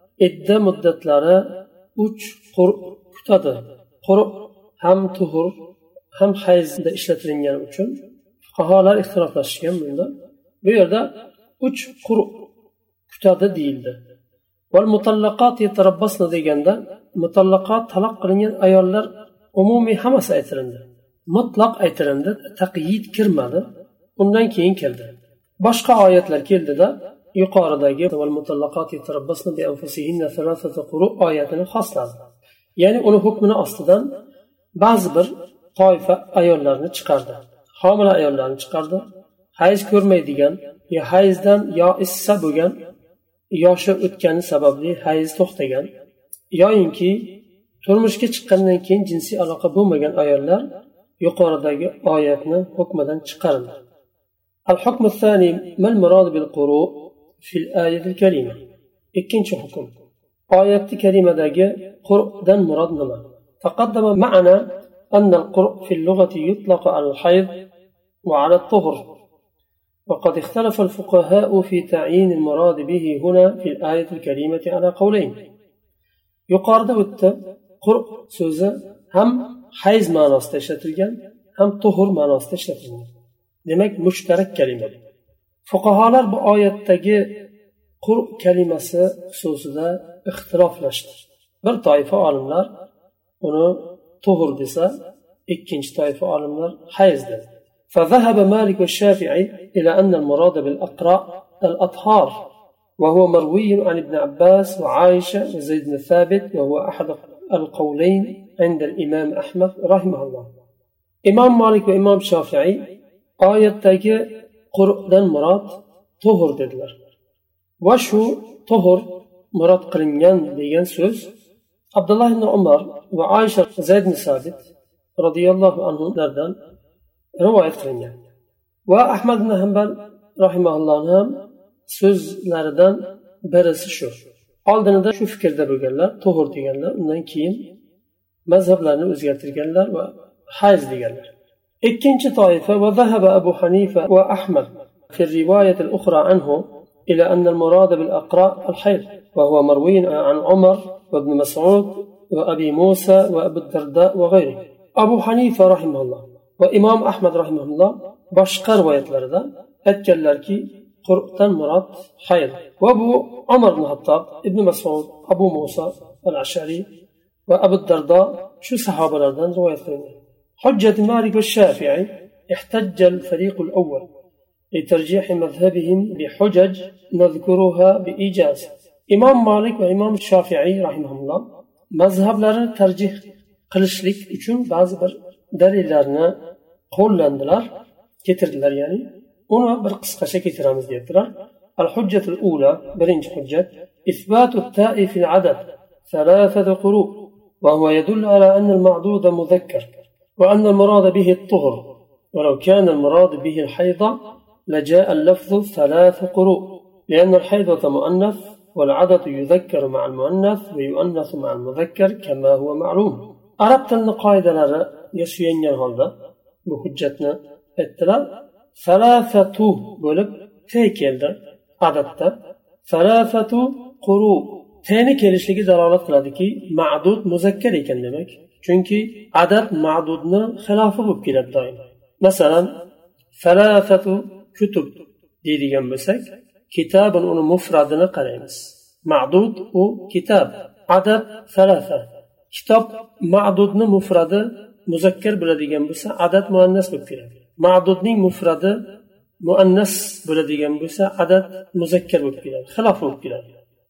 idda muddatlari uch qur kutadi. Qur ham tuhur ham hayzda ishlatilgani uchun fuqarolar ixtiroflashgan bunda. Bu yerda uch quruq kutadi deyildi. Deganda mutallaqot taloq qilingan ayollar umumiy hammasi aytilindi. Mutlaq aytilindi taqyid kirmadi undan keyin keldi. Boshqa oyatlar keldida yuqoridagi oyatini xosladi. Ya'ni uni hukmini ostidan ba'zi bir toifa ayollarni chiqardi. Homila ayollarni chiqardi. hayz ko'rmaydigan yo hayzdan yo issa bo'lgan yoshi o'tgani sababli hayz to'xtagan yoyinki turmushga chiqqandan keyin jinsiy aloqa bo'lmagan ayollar yuqoridagi oyatni hukmidan chiqarildi الحكم الثاني ما المراد بالقروء في الآية الكريمة ikkinchi hukm. Oyati karimadagi qur'dan murod nima? تقدم معنا أن القرء في اللغة يطلق على الحيض وعلى الطهر وقد اختلف الفقهاء في تعيين المراد به هنا في الآية الكريمة على قولين. yuqorida o'tdi qurq so'zi ham hayz ma'nosida ishlatilgan ham tuhur ma'nosida ishlatilgan demak mushtarak kalima fuqarolar bu oyatdagi qurq kalimasi xususida ixtiloflashdi bir toifa olimlar uni tuhur desa ikkinchi toifa olimlar hayz dedi فذهب مالك والشافعي إلى أن المراد بالأقراء الأطهار وهو مروي عن ابن عباس وعائشة وزيد بن ثابت وهو أحد القولين عند الإمام أحمد رحمه الله. إمام مالك وإمام شافعي oyatdagi qur'dan murod to'g'ir dedilar va shu to'g'ir murod qilingan degan so'z abdulloh ibn umar va oysha zayd ibn sabit roziyallohu anhulardan rivoyat qilingan va ahmad ibn hambal rahimaullohni ham so'zlaridan birisi shu oldinida shu fikrda bo'lganlar to'g'ir deganlar undan keyin mazhablarni o'zgartirganlar va hayz deganlar ikkinchi toifa وذهب أبو حنيفة وأحمد في الرواية الأخرى عنه إلى أن المراد بالأقراء الحيض وهو مروي عن عمر وابن مسعود وأبي موسى وأبي الدرداء وغيره أبو حنيفة رحمه الله وإمام أحمد رحمه الله boshqa rivoyatlarda aytganlarki qur'dan murod hayl va bu umar ibn hattob ibn masud abu muso al ashariy va abu dardo shu sahobalardan rivoyat qilingan حجة مالك والشافعي احتج الفريق الأول لترجيح مذهبهم بحجج نذكرها بإيجاز إمام مالك وإمام الشافعي رحمهم الله مذهب لنا ترجيح qilishlik uchun ba'zi bir dalillarni qo'llandilar keltirdilar ya'ni uni bir qisqacha keltiramiz deyaptilar. الحجة الأولى برنج حجة إثبات التاء في العدد ثلاثة قروء وهو يدل على أن المعدود مذكر وأن المراد به الطهر ولو كان المراد به الحيضة لجاء اللفظ ثلاث قروء لأن الحيضة مؤنث والعدد يذكر مع المؤنث ويؤنث مع المذكر كما هو معلوم arab tilini qoidalariga suyangan holda bu hujjatni aytdilar salasatu bo'lib te keldi adadda salasatu quru teni kelishligi dalolat qiladiki ma'dud muzakkar ekan demak chunki adad ma'dudni xilofi bo'lib keladi doim masalan salasatu kutub deydigan bo'lsak kitobun uni mufradini qaraymiz ma'dud u kitob adad salasa kitob ma'dudni mufradi muzakkar bo'ladigan bo'lsa adad muannas bo'lib keladi. Ma'dudning mufradi muannas bo'ladigan bo'lsa adad muzakkar bo'lib keladi xilof bo'lib keladi.